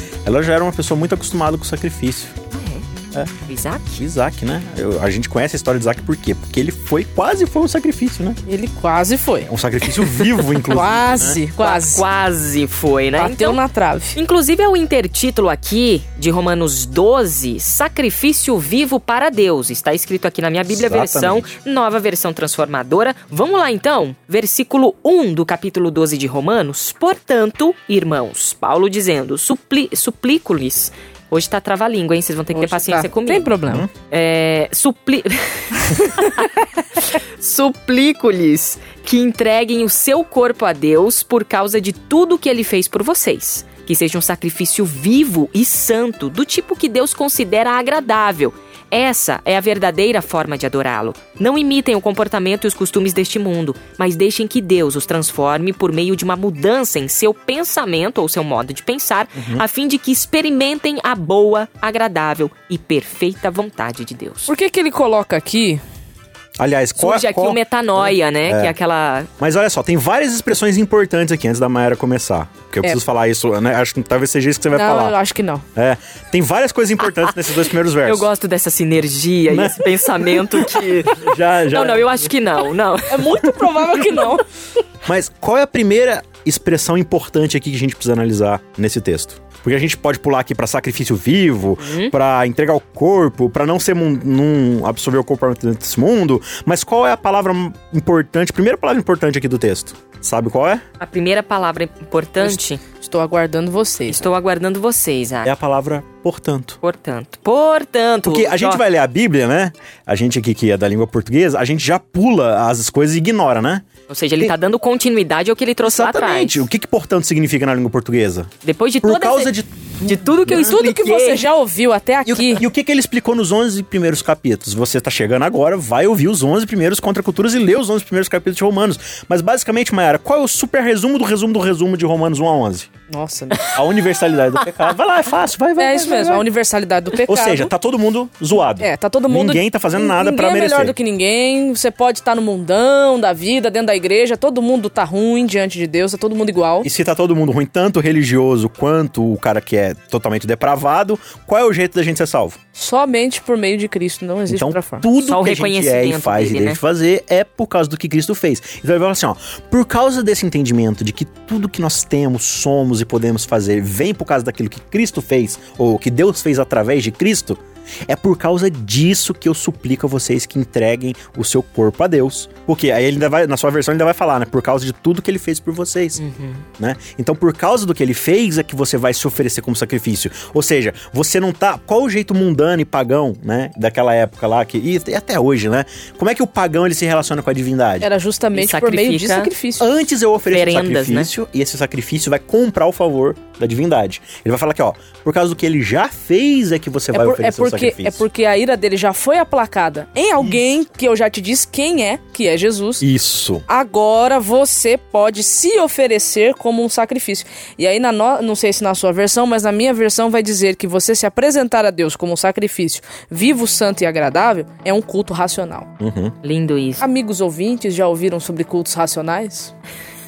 Ela já era uma pessoa muito acostumada com sacrifício. Isaac? De Isaac, né? Eu- a gente conhece a história de Isaac por quê? Porque ele foi, quase foi um sacrifício, né? Ele quase foi. É um sacrifício vivo, inclusive. né? Quase, quase. Quase foi, né? Bateu então? na trave. Inclusive, é o intertítulo aqui de Romanos 12, Sacrifício Vivo para Deus. Está escrito aqui na minha Bíblia, versão, Exatamente. nova versão transformadora. Vamos lá então, versículo 1 do capítulo 12 de Romanos. Portanto, irmãos, Paulo dizendo, supli- suplico-lhes. Hoje tá trava-língua, hein? Vocês vão ter que ter Hoje paciência tá. comigo. Tem problema. É, supli... Suplico-lhes que entreguem o seu corpo a Deus por causa de tudo que ele fez por vocês. Que seja um sacrifício vivo e santo, do tipo que Deus considera agradável. Essa é a verdadeira forma de adorá-lo. Não imitem o comportamento e os costumes deste mundo, mas deixem que Deus os transforme por meio de uma mudança em seu pensamento ou seu modo de pensar, Uhum. a fim de que experimentem a boa, agradável e perfeita vontade de Deus. Por que que ele coloca aqui? Aliás, qual, é- Surge aqui um qual... o metanoia, né? Que é aquela. Mas olha só, tem várias expressões importantes aqui antes da Mayara começar. Porque eu É. preciso falar isso, né? Acho que talvez seja isso que você vai não, eu falar. acho que não. É, tem várias coisas importantes nesses dois primeiros versos. Eu gosto dessa sinergia e esse pensamento que. Já, Né? Ah, já. Não, não, eu acho que não, não. É muito provável que não. Mas qual é a primeira expressão importante aqui que a gente precisa analisar nesse texto? Porque a gente pode pular aqui pra sacrifício vivo, Uhum. pra entregar o corpo, pra não ser mun- não absorver o corpo desse mundo. Mas qual é a palavra importante, primeira palavra importante aqui do texto? Sabe qual é? A primeira palavra importante, Estou aguardando vocês. estou aguardando vocês, É Isaac. a palavra portanto. Portanto. Portanto. Porque a gente ó, vai ler a Bíblia, né? A gente aqui que é da língua portuguesa, a gente já pula as coisas e ignora, né? Ou seja, ele tá dando continuidade ao que ele trouxe Exatamente. lá O atrás. que, que portanto significa na língua portuguesa? Depois de Por toda causa essa- de. de tudo que eu Tudo que expliquei. você já ouviu até E o, aqui. e o que, que ele explicou nos 11 primeiros capítulos? Você tá chegando agora, vai ouvir os 11 primeiros contraculturas e lê os 11 primeiros capítulos de Romanos. Mas basicamente, Mayara, qual é o super resumo do resumo do resumo de Romanos 1 a 11? Nossa, meu. A universalidade do pecado. Vai lá, é fácil, vai, vai. É vai, isso vai, mesmo, vai. a universalidade do pecado. Ou seja, tá todo mundo zoado. É, tá todo mundo. Ninguém tá fazendo nada Ninguém pra merecer. é melhor do que ninguém. Você pode estar no mundão da vida, dentro da igreja, todo mundo tá ruim diante de Deus, é todo mundo igual. E se tá todo mundo ruim, tanto o religioso quanto o cara que é totalmente depravado, qual é o jeito da gente ser salvo? Somente por meio de Cristo, não existe Então, outra forma. Só tudo o que a gente é e reconhecimento faz dele, e deixa né? de fazer é por causa do que Cristo fez. Então ele fala assim, ó, por causa desse entendimento de que tudo que nós temos, somos e podemos fazer vem por causa daquilo que Cristo fez, ou que Deus fez através de Cristo, é por causa disso que eu suplico a vocês que entreguem o seu corpo a Deus. Porque aí ele ainda vai, na sua versão ele ainda vai falar, né? Por causa de tudo que ele fez por vocês Uhum. né? Então, por causa do que ele fez, é que você vai se oferecer como sacrifício. Ou seja, você não tá. Qual o jeito mundano e pagão, né? Daquela época lá, que. E até hoje, né? Como é que o pagão ele se relaciona com a divindade? Era E justamente por sacrifica- meio de sacrifício. É Antes eu ofereço um Oferendas, né? sacrifício e esse sacrifício vai comprar o favor da divindade. Ele vai falar que, ó, por causa do que ele já fez é que você É, vai por- é oferecer o porque, sacrifício. é porque a ira dele já foi aplacada em alguém que eu já te disse quem é, que é Jesus. Isso. Agora você pode se oferecer como um sacrifício. E aí, na no- não sei se na sua versão, mas na minha versão vai dizer que você se apresentar a Deus como um sacrifício vivo, santo e agradável é um culto racional. Lindo isso. Amigos ouvintes, já ouviram sobre cultos racionais?